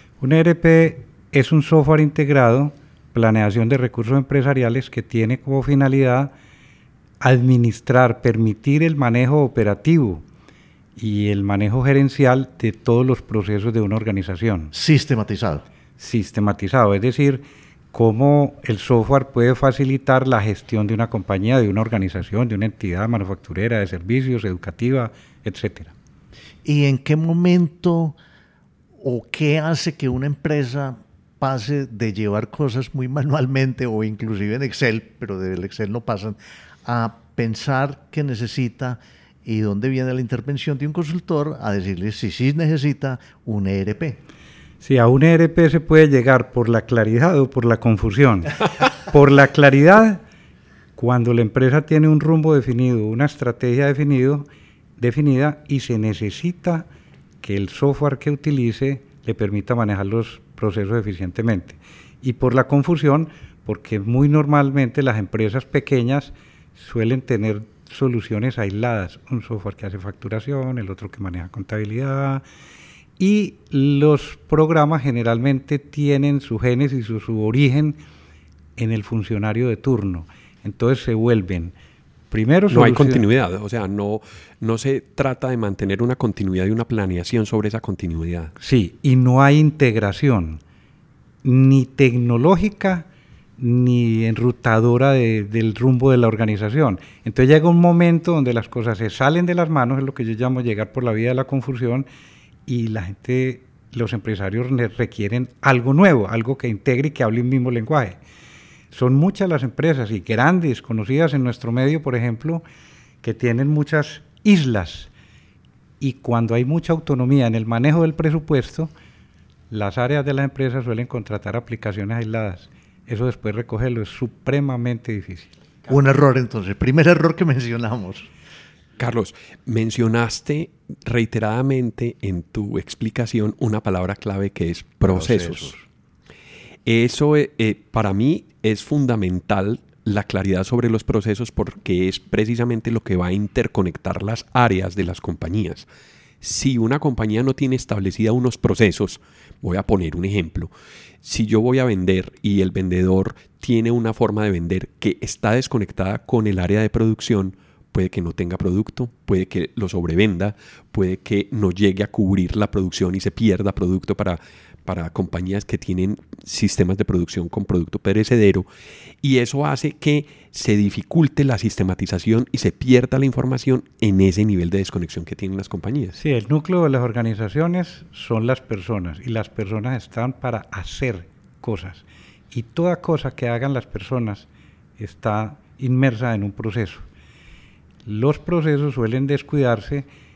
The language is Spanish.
Un ERP es un software integrado, planeación de recursos empresariales que tiene como finalidad administrar, permitir el manejo operativo y el manejo gerencial de todos los procesos de una organización. Sistematizado. Sistematizado, es decir, cómo el software puede facilitar la gestión de una compañía, de una organización, de una entidad manufacturera, de servicios, educativa, etcétera. ¿Y en qué momento o qué hace que una empresa pase de llevar cosas muy manualmente o inclusive en Excel, pero del Excel no pasan, a pensar que necesita y dónde viene la intervención de un consultor a decirle si sí necesita un ERP. Sí, a un ERP se puede llegar por la claridad o por la confusión. por la claridad, cuando la empresa tiene un rumbo definido, una estrategia definido, definida y se necesita que el software que utilice le permita manejar los procesos eficientemente. Y por la confusión, porque muy normalmente las empresas pequeñas suelen tener soluciones aisladas, un software que hace facturación, el otro que maneja contabilidad, y los programas generalmente tienen su génesis o su origen en el funcionario de turno. Entonces se vuelven primero no hay continuidad, o sea, no no se trata de mantener una continuidad y una planeación sobre esa continuidad. Sí, y no hay integración ni tecnológica ni enrutadora del rumbo de la organización. Entonces llega un momento donde las cosas se salen de las manos, es lo que yo llamo llegar por la vía de la confusión, y la gente, los empresarios requieren algo nuevo, algo que integre y que hable un mismo lenguaje. Son muchas las empresas y grandes, conocidas en nuestro medio, por ejemplo, que tienen muchas islas. Y cuando hay mucha autonomía en el manejo del presupuesto, las áreas de la empresa suelen contratar aplicaciones aisladas eso después recogerlo es supremamente difícil. Un error entonces, primer error que mencionamos. Carlos, mencionaste reiteradamente en tu explicación una palabra clave que es procesos. Eso eh, eh, para mí es fundamental la claridad sobre los procesos porque es precisamente lo que va a interconectar las áreas de las compañías. Si una compañía no tiene establecida unos procesos, voy a poner un ejemplo, si yo voy a vender y el vendedor tiene una forma de vender que está desconectada con el área de producción, puede que no tenga producto, puede que lo sobrevenda, puede que no llegue a cubrir la producción y se pierda producto para, para compañías que tienen sistemas de producción con producto perecedero y eso hace que se dificulte la sistematización y se pierda la información en ese nivel de desconexión que tienen las compañías. Sí, el núcleo de las organizaciones son las personas y las personas están para hacer cosas y toda cosa que hagan las personas está inmersa en un proceso los procesos suelen descuidarse